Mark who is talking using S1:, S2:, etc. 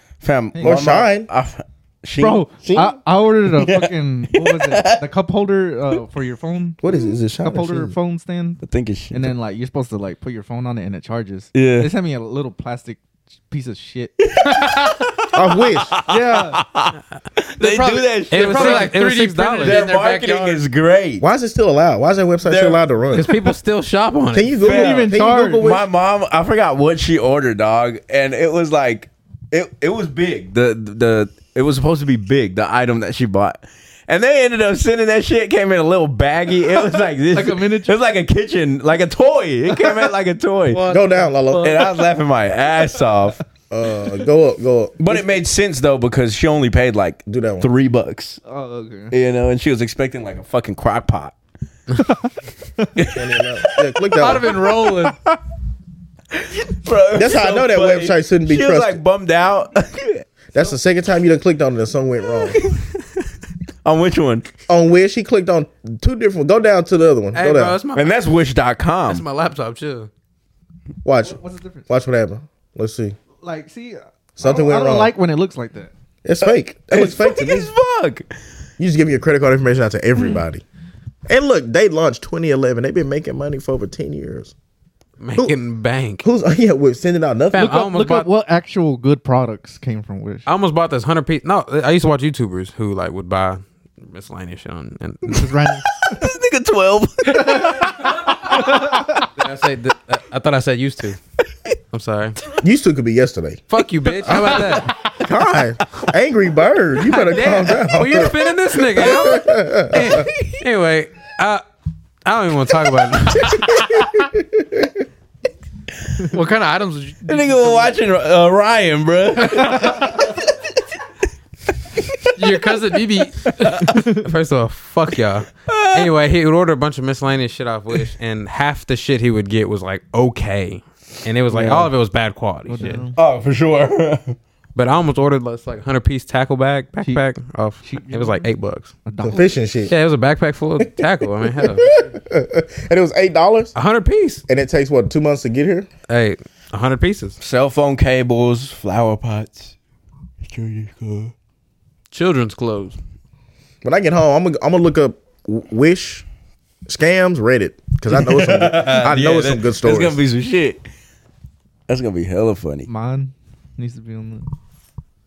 S1: fam.
S2: Hey.
S1: my
S2: Or
S1: mom-
S3: Shine.
S1: I- she,
S2: bro.
S3: See?
S2: I, I ordered a fucking what was it? The cup holder uh, for your phone.
S3: What is it? Is it Shine or
S2: Cup holder
S3: Sheen?
S2: phone stand.
S1: I think it's shit.
S2: And then like you're supposed to like put your phone on it and it charges.
S1: Yeah.
S2: They sent me a little plastic piece of shit.
S3: I wish.
S2: yeah.
S1: they
S4: probably-
S1: do that
S5: It
S1: shit.
S4: They're
S5: was
S4: probably
S5: six-
S4: like
S5: it was
S4: 3D
S5: $6.
S4: printed
S1: Their
S4: in their
S1: marketing
S4: backyard.
S1: is great.
S3: Why is it still allowed? Why is that website
S1: They're-
S3: still allowed to run?
S5: Because people still shop on
S3: Can
S5: it.
S3: you go?
S1: Fam.
S2: Even
S3: Can you
S2: charged.
S3: Google
S1: My mom, I forgot what she ordered, dog, and it was like it it was big. The the it was supposed to be big, the item that she bought. And they ended up sending that shit came in a little baggy. It was like this
S2: Like a
S1: It
S2: miniature?
S1: was like a kitchen, like a toy. It came in like a toy.
S4: What?
S3: Go down, Lolo.
S1: And I was laughing my ass off.
S3: Uh, go up, go up.
S1: But it made sense though because she only paid like
S3: Do that one.
S1: three bucks.
S2: Oh okay.
S1: You know, and she was expecting like a fucking crock pot.
S3: yeah, click
S4: I'd have
S3: that. One.
S4: been rolling.
S1: Bro, it was
S3: That's how I know that website shouldn't be
S1: She was
S3: trusted.
S1: like bummed out.
S3: That's the second time you done clicked on it and something went wrong.
S1: On which one?
S3: on where she clicked on two different. Go down to the other one.
S5: Hey,
S3: go
S5: bro,
S3: down.
S5: that's my,
S1: And that's wish.com.
S5: that's my laptop, chill.
S3: Watch.
S2: What's the difference?
S3: Watch what happened. Let's see.
S2: Like, see,
S3: Something
S2: I don't,
S3: went
S2: I don't
S3: wrong.
S2: like when it looks like that.
S3: It's fake. That looks fake to
S1: Fake
S3: me.
S1: as fuck.
S3: You just give me your credit card information out to everybody. And look, they launched 2011. They've been making money for over 10 years.
S5: Making bank.
S3: Who's yeah? We're sending out nothing.
S5: Fam,
S3: Look
S5: I
S3: up-
S5: almost
S2: Look
S5: bought.
S2: up what actual good products came from Wish.
S5: I almost bought this hundred piece. No, I used to watch YouTubers who like would buy miscellaneous shit on. And
S2: Just random.
S1: This nigga twelve.
S5: I say th- I- I thought I said used to. I'm sorry.
S3: Used to could be yesterday.
S5: Fuck you, bitch. How about that?
S3: God, Angry Bird, you better calm down.
S5: Well, you're defending this nigga. yo. Eh, anyway, I I don't even want to talk about it.
S4: What kind of items? Would you,
S1: That nigga was watching uh, Ryan, bro.
S4: your cousin BB?
S5: First of all, fuck y'all. Anyway, he would order a bunch of miscellaneous shit off Wish, and half the shit he would get was like okay, and it was like all of it was bad quality shit.
S1: Oh, for sure.
S5: But I almost ordered this like hundred piece tackle bag backpack off. It was like eight bucks.
S3: The fishing shit,
S5: Yeah, it was a backpack full of tackle. I mean, hell,
S3: and it was eight dollars,
S5: a hundred piece.
S3: and it takes what two months to get here.
S5: Hey, a hundred pieces.
S1: Cell phone cables, flower pots. Junior school.
S5: Children's clothes.
S3: When I get home, I'm gonna I'm gonna look up w- Wish scams Reddit because I know it's some, I know it's some good stories.
S1: That's gonna be some shit. That's gonna be hella funny.
S2: Mine needs to be on the.